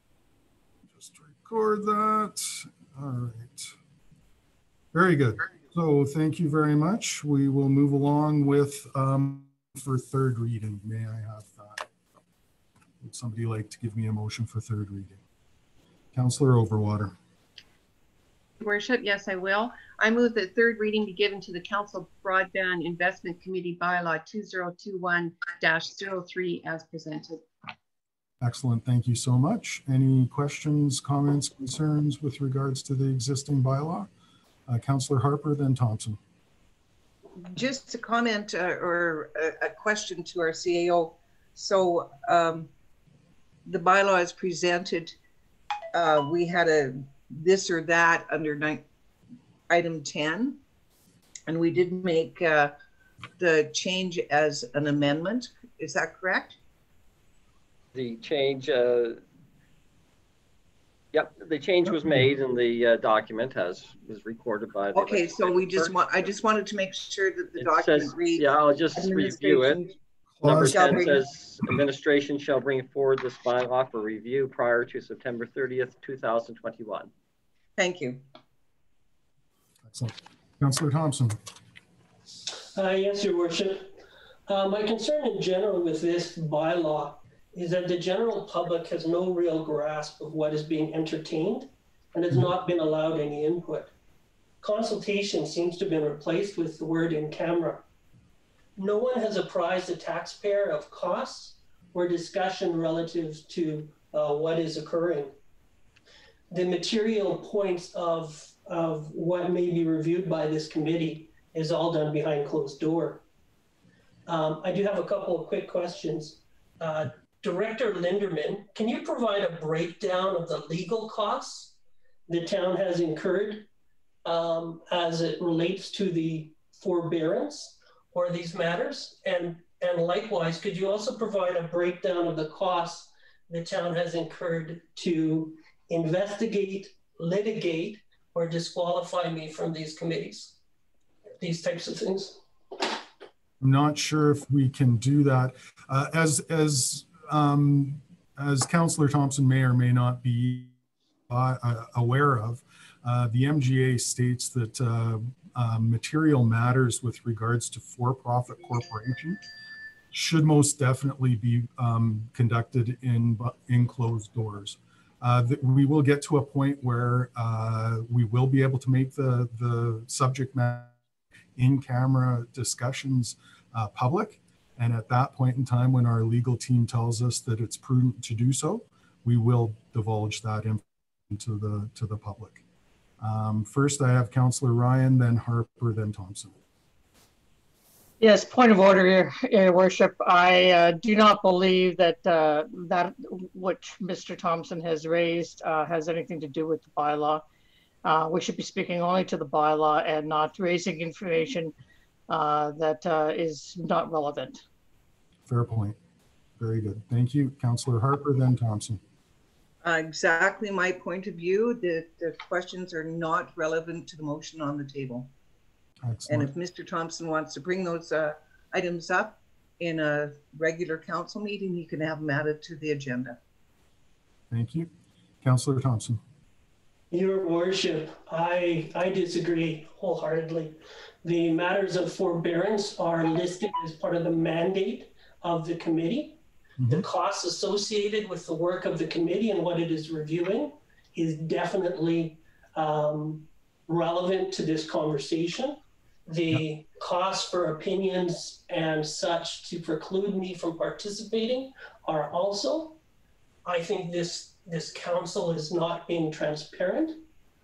Just record that. All right. Very good. So thank you very much. We will move along with, um, for third reading. May I have? Would somebody like to give me a motion for third reading? Counselor Overwater. Worship, yes, I will. I move that third reading be given to the Council Broadband Investment Committee bylaw 2021-03 as presented. Excellent, thank you so much. Any questions, comments, concerns with regards to the existing bylaw? Uh, Counselor Harper, then Thompson. Just a comment uh, or a, a question to our CAO. So um, the bylaw is presented. Uh, we had a this or that under nine, item 10. And we did make uh, the change as an amendment. Is that correct? the change, uh, yep, the change was made in the uh, document as was recorded by the. Okay, so we just want, I just wanted to make sure that the It document says, reads. yeah, I'll just review it. administration Number Clause- Shall 10 bring- says, administration shall bring forward this bylaw for review prior to September 30th, 2021. Thank you. Excellent. Counselor Thompson. Uh, yes, your worship. Uh, my concern in general with this bylaw is that the general public has no real grasp of what is being entertained and has not been allowed any input. Consultation seems to have been replaced with the word in camera. No one has apprised the taxpayer of costs or discussion relative to uh, what is occurring. The material points of, of what may be reviewed by this committee is all done behind closed door. Um, I do have a couple of quick questions. Uh, Director Linderman, can you provide a breakdown of the legal costs the town has incurred um, as it relates to the forbearance or these matters? And, and likewise, could you also provide a breakdown of the costs the town has incurred to investigate, litigate, or disqualify me from these committees? These types of things. I'm not sure if we can do that. Uh, As, as, um, as Counselor Thompson may or may not be uh, aware of, uh, the MGA states that uh, uh, material matters with regards to for-profit corporations should most definitely be um, conducted in, in closed doors. Uh, that We will get to a point where uh, we will be able to make the, the subject matter in-camera discussions uh, public. And at that point in time, when our legal team tells us that it's prudent to do so, we will divulge that information to the, to the public. Um, First, I have Counselor Ryan, then Harper, then Thompson. Yes, point of order, Your- Your Worship. I uh, do not believe that uh, that which Mr. Thompson has raised uh, has anything to do with the bylaw. Uh, We should be speaking only to the bylaw and not raising information uh, that uh, is not relevant. Fair point. Very good. Thank you. Counselor Harper, then Thompson. Uh, Exactly my point of view, the, the questions are not relevant to the motion on the table. And if Mr. Thompson wants to bring those uh, items up in a regular council meeting, he can have them added to the agenda. Thank you. Counselor Thompson. Your worship, I, I disagree wholeheartedly. The matters of forbearance are listed as part of the mandate of the committee. The Mhm. costs associated with the work of the committee and what it is reviewing is definitely um, relevant to this conversation. The costs for opinions and such to preclude me from participating are also. I think this this council is not being transparent.